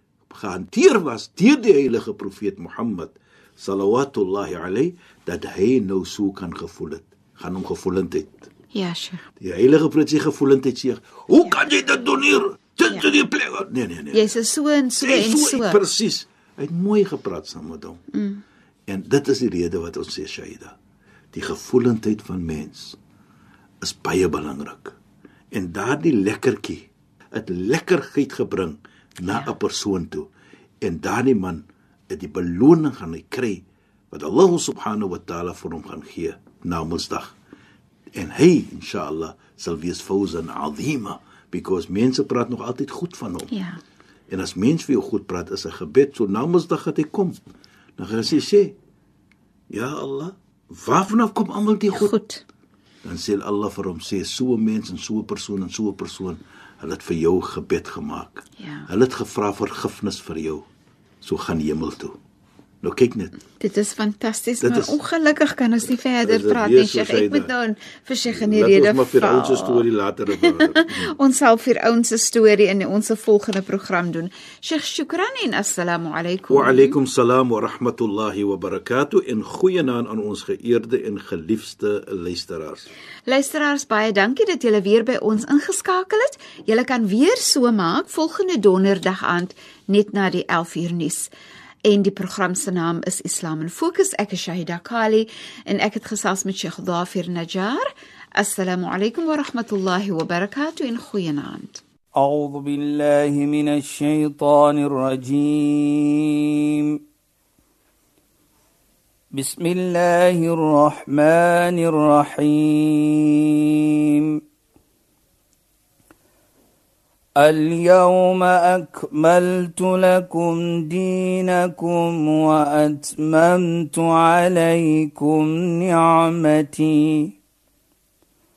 gehanteer was deur die heilige profeet Mohammed sallallahu alayhi dat hy nou so kan gevoel het, gaan hom gevoelendheid. Ja, Sheikh. Die heilige profeet se gevoelendheid sê, "Hoe ja. kan jy dit doen hier? Dit Ja. ja. die plek." Nee, nee, nee. Jy's 'n so en so Hy en is so. Presies. Hy het mooi gepraat saam met hom. Mm. En dit is die rede wat ons sê Shaida. Die gevoelendheid van mens is baie belangrik. En daardie lekkertjie, dit lekkerheid gebring na 'n ja. persoon toe. En daardie man het die beloning gaan hy kry wat Allah subhanahu wa taala vir hom gaan gee na Mondsdag. En hy, inshallah, sal wees fawzan azima because mense praat nog altyd goed van hom. Ja. En as mens vir jou goed praat is 'n gebed, so na Mondsdag het hy kom. Dan gaan hy sê, "Ja Allah, waarvan kom almal die goed?" Goed. Dan sê Allah vir hom sê, "So 'n mens en so 'n persoon en so 'n persoon, hulle het vir jou gebed gemaak. Ja. Hulle het gevra vergifnis vir jou. So gaan hemel toe." Nou kyk net. Dit is fantasties, Dit maar is- ongelukkig kan ons nie verder Is dit praat weer nie, so, Sheikh. Ek Saida? moet nou in versigtig in die Laat rede ons maar vir val. ons se storie later bewaar. Ons sal vir ons storie in ons volgende program doen. Sheikh, shukran en assalamu alaykum. Wa alaykum salaam wa rahmatullahi wa barakatuh en goeienaand aan ons geëerde en geliefde luisteraars. Luisteraars, baie dankie dat julle weer by ons ingeskakel het. Julle kan weer so maak volgende donderdag aand net na die 11uur nuus. En die program se naam is Islam in Fokus. Ek is Shahida Kali en ek het gesels met Sheikh Dafir Najjar. Assalamu alaykum wa rahmatullahi wa barakatuh en goeienaand. أعوذ بالله من الشيطان الرجيم بسم الله الرحمن الرحيم اليوم أكملت لكم دينكم وأتممت عليكم نعمتي